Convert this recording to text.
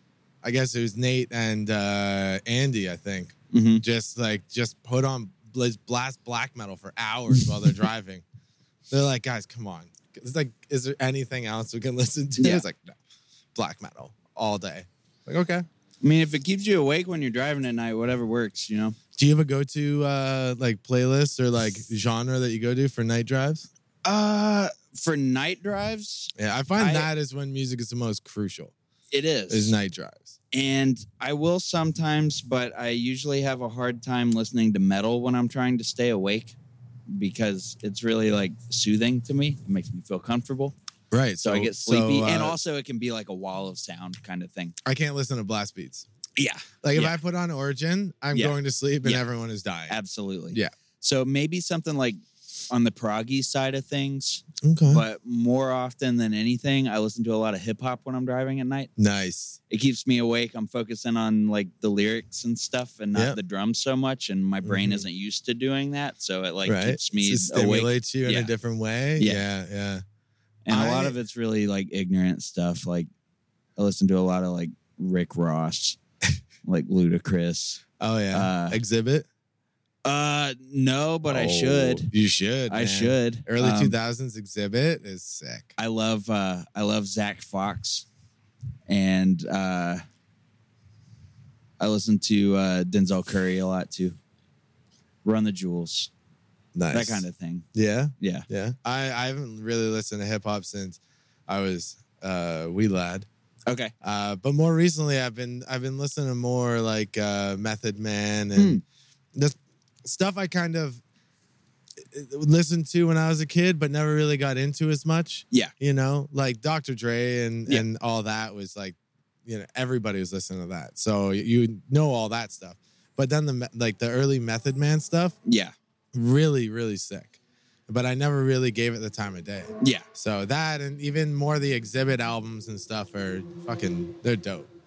I guess it was Nate and uh, Andy. I think Mm-hmm. just like just put on let's blast black metal for hours while they're driving. They're like, guys, come on. It's like, is there anything else we can listen to? Yeah. It's like, no, black metal all day. Like, okay. I mean, if it keeps you awake when you're driving at night, whatever works, you know? Do you have a go-to uh, like playlist or like genre that you go to for night drives? Uh, for night drives, Yeah, I find I- that is when music is the most crucial. it is. Is night drives. and I will sometimes, but I usually have a hard time listening to metal when I'm trying to stay awake because it's really like soothing to me. It makes me feel comfortable. Right. So, I get sleepy. so, uh, and also, it can be like a wall of sound kind of thing. I can't listen to blast beats. Yeah. Like if Yeah. I put on Origin, I'm Yeah. going to sleep and Yeah. everyone is dying. Absolutely. Yeah. So maybe something like on the proggy side of things, Okay. but more often than anything, I listen to a lot of hip hop when I'm driving at night. nice. It keeps me awake. I'm focusing on like the lyrics and stuff and not Yeah. the drums so much. And my brain Mhm. isn't used to doing that. So it like right. keeps me to awake. stimulate you in a Yeah. different way. Yeah. Yeah. Yeah. And a lot I- of it's really like ignorant stuff. Like I listen to a lot of like Rick Ross, like Ludacris. Oh yeah. Uh, Exhibit. Uh, no, but I Oh, should. You should. I man. should. Early Um, 2000s Exhibit is sick. I love uh, I love Zach Fox, and uh, I listen to uh, Denzel Curry a lot too. Run the Jewels, Nice. that kind of thing. Yeah. Yeah, Yeah. I I haven't really listened to hip hop since I was uh wee lad. okay, Uh, but more recently, I've been I've been listening to more like uh, Method Man and Hmm. this stuff I kind of uh, listened to when I was a kid, but never really got into as much. Yeah. you know, like Dr. Dre and Yeah. and all that was like, you know, everybody was listening to that, so you know all that stuff. But then the me- like the early Method Man stuff, yeah, really really sick. But I never really gave it the time of day. yeah, So that and even more the exhibit albums and stuff are fucking they're dope.